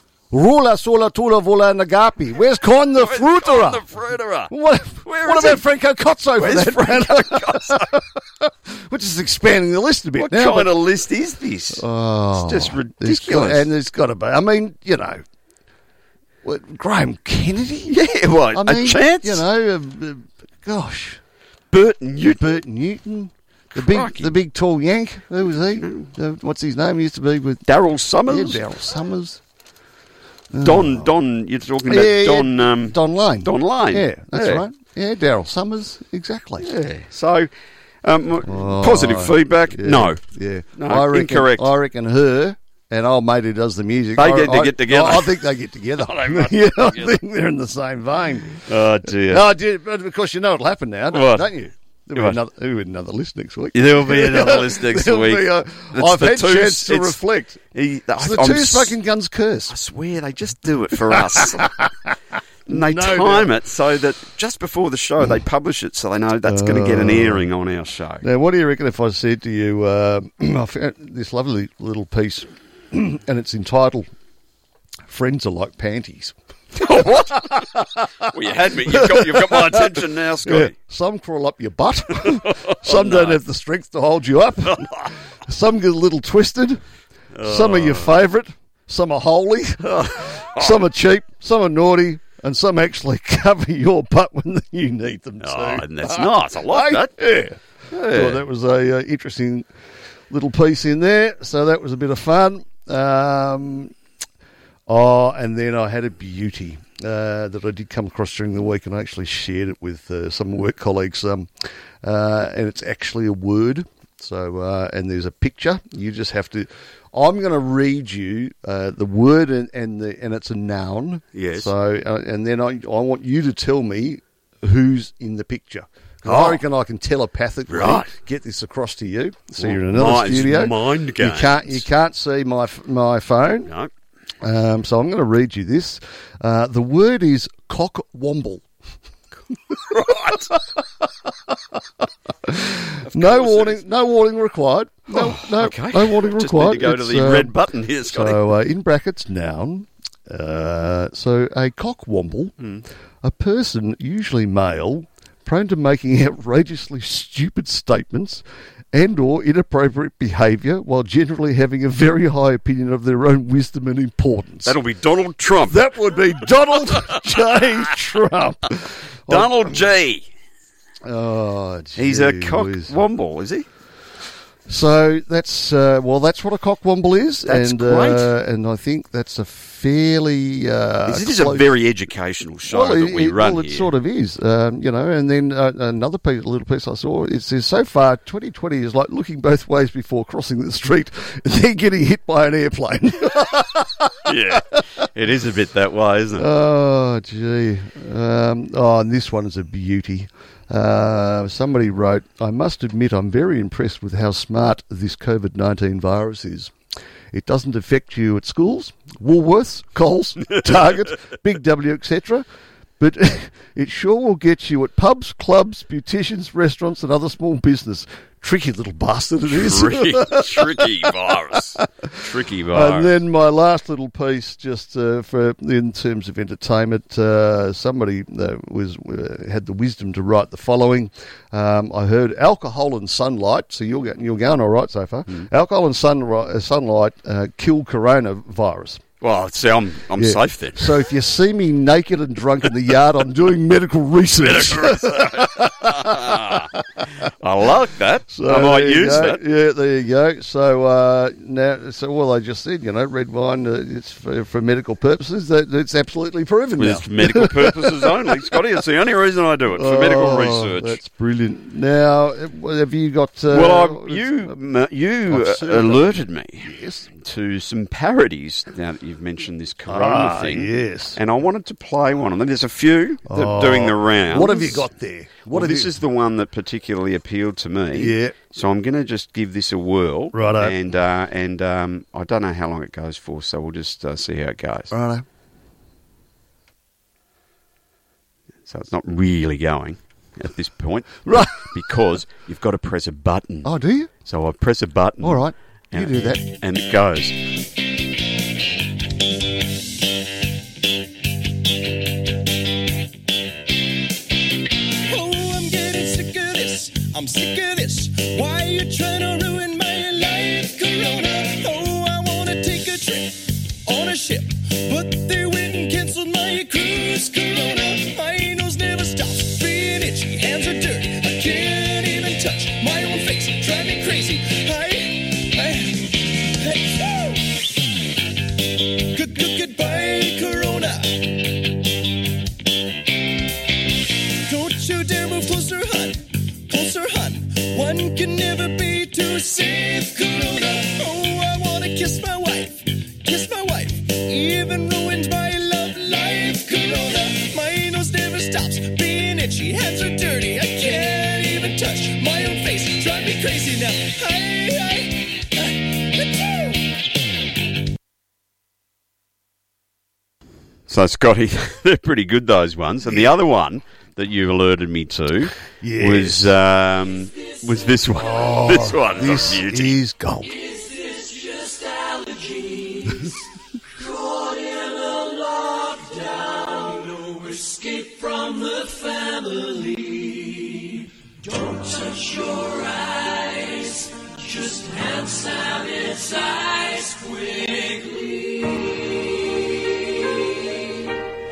Rula Sola Tula Vola Nagapi? Where's Con the The Fruiterer? fruiterer. What, Where what is about he? Franco Cozzo for Where's that Franco matter? Which is expanding the list a bit What now. kind but- of list is this? Oh, it's just there's got- ridiculous. and there's got to be. I mean, you know, what, Graham Kennedy? yeah, well, I mean, a chance. You know, uh, uh, gosh. Burt Newton. Bert Newton, the big, Crikey. the big tall yank. Who was he? Uh, what's his name? He used to be with Daryl yeah, Summers. Daryl Summers. Don, Don, you're talking about Oh. Yeah, yeah, Don, um, Don Lane. Don Lane. Yeah, that's Yeah. right. Yeah, Daryl Summers. Exactly. Oh, Yeah. So, um, positive feedback? Yeah, No. Yeah. No, I reckon, incorrect. I reckon her and old mate who does the music. They I, get to I- get together. I, I think they get together. I don't know. yeah, I think they're in the same vein. Oh, dear. No, I did, but of course you know it'll happen now, don't, What? don't you? There'll be, What? another, there'll be another list next week. There will be another list next There'll week. be a- It's I've the had two- chance to it's- reflect. He, It's the two smoking guns curse. I swear they just do it for us. and they No time it so that just before the show they publish it so they know that's going to get an Oh. airing on our show. Now, what do you reckon if I said to you, uh, I found this lovely little piece, and it's entitled "Friends Are Like Panties." Oh, what? well, you had me. You've got, you've got my attention now, Scotty. Oh, Yeah, some crawl up your butt. some don't have the strength to hold you up. some get a little twisted. Some are Oh. your favourite. Some are holy. some are cheap. Some are naughty. And some actually cover your butt when you need them to. Oh, and that's nice. I like that. Yeah. Well, that was a uh, interesting little piece in there. So that was a bit of fun. Um, oh, and then I had a beauty uh, that I did come across during the week, and I actually shared it with uh, some work colleagues. Um, uh, and it's actually a word. So, uh, and there's a picture. You just have to. I'm going to read you uh, the word and, and the and it's a noun. Yes. So, uh, and then I I want you to tell me who's in the picture. 'Cause I Oh. reckon I can telepathically Right. get this across to you. So Well, you're in another mine's studio. mind you can't you games. can't see my f- my phone. No. Um, so I'm going to read you this. Uh, the word is cockwomble. right. no warning. No warning required. No. no. Oh, okay. No warning Just need to required. go to It's, uh, the red button here, Scotty. So uh, in brackets noun. Uh, so a cockwomble, Hmm. a person usually male, prone to making outrageously stupid statements and or inappropriate behaviour while generally having a very high opinion of their own wisdom and importance. That'll be Donald Trump. That would be Donald J. Trump. Donald J. Oh, He's a gee cock whiz. womble, is he? So that's uh, well, that's what a cockwomble is, That's and great. Uh, and I think that's a fairly uh, this is a close- very educational show that it- we it, run well, it here. sort of is, um, you know. And then uh, another piece, a little piece I saw, it says so far 2020 is like looking both ways before crossing the street, and then getting hit by an airplane. yeah, it is a bit that way, isn't it? Oh, gee. Um, oh, and this one is a beauty. Uh, somebody wrote, I must admit I'm very impressed with how smart this COVID 19 virus is. It doesn't affect you at schools, Woolworths, Coles, Target, Big W, etc. But it sure will get you at pubs, clubs, beauticians, restaurants, and other small business. Tricky little bastard it is. Uh, tricky, tricky virus. Tricky virus. And then my last little piece, just uh, for in terms of entertainment, uh, somebody uh, was uh, had the wisdom to write the following. Um, I heard alcohol and sunlight. So you're getting, you're going all right so far. Alcohol and sunri- uh, sunlight uh, kill coronavirus. well, see, I'm, I'm Yeah. safe then. So if you see me naked and drunk in the yard, I'm doing medical research. I like that. So I might there you use go. that. Yeah, there you go. So uh, now, so all I just said, you know, red wine, uh, it's for, for medical purposes. That it's absolutely proven Well, now. It's for medical purposes only, Scotty. It's the only reason I do it for medical Oh, research. That's brilliant. Now, uh, have you got? Uh, well, I, you ma- you I've uh, seen it. alerted me Yes. to some parodies now that you've mentioned this Corona Ah, thing. yes. and I wanted to play one of them. There's a few that are Oh, doing the rounds. What have you got there? What What well, have this you? is the one that particularly appealed to me. Yeah. So I'm going to just give this a whirl. Righto. And uh, and um, I don't know how long it goes for, so we'll just uh, see how it goes. Righto. So it's not really going at this point, Right. Because you've got to press a button. Oh, do you? So I press a button. All right. You and- do that. And it goes. Oh, I'm getting sick of this. I'm sick of this. Why are you trying to ruin my life, Corona? Oh, I wanna take a trip on a ship, but they went and canceled my cruise, Corona. My nose never stops being itchy, hands are dirty. I can't even touch my own face. Drive me crazy. I, I, I oh. Good, good, goodbye, Corona. Don't you dare move closer, hun. Closer, hun. One can never be too safe, Corona. Oh, I wanna kiss my wife. Kiss my wife. Even ruined my love life, Corona. My nose never stops being itchy. Hands are dirty. I can't even touch my own face. Drive me crazy now. I, I, I, let's go. So, Scotty, they're pretty good, those ones. And the other one that you alerted me to Yes. was um, was this one. Oh, this one. is a This beauty. is gold. Caught in a lockdown.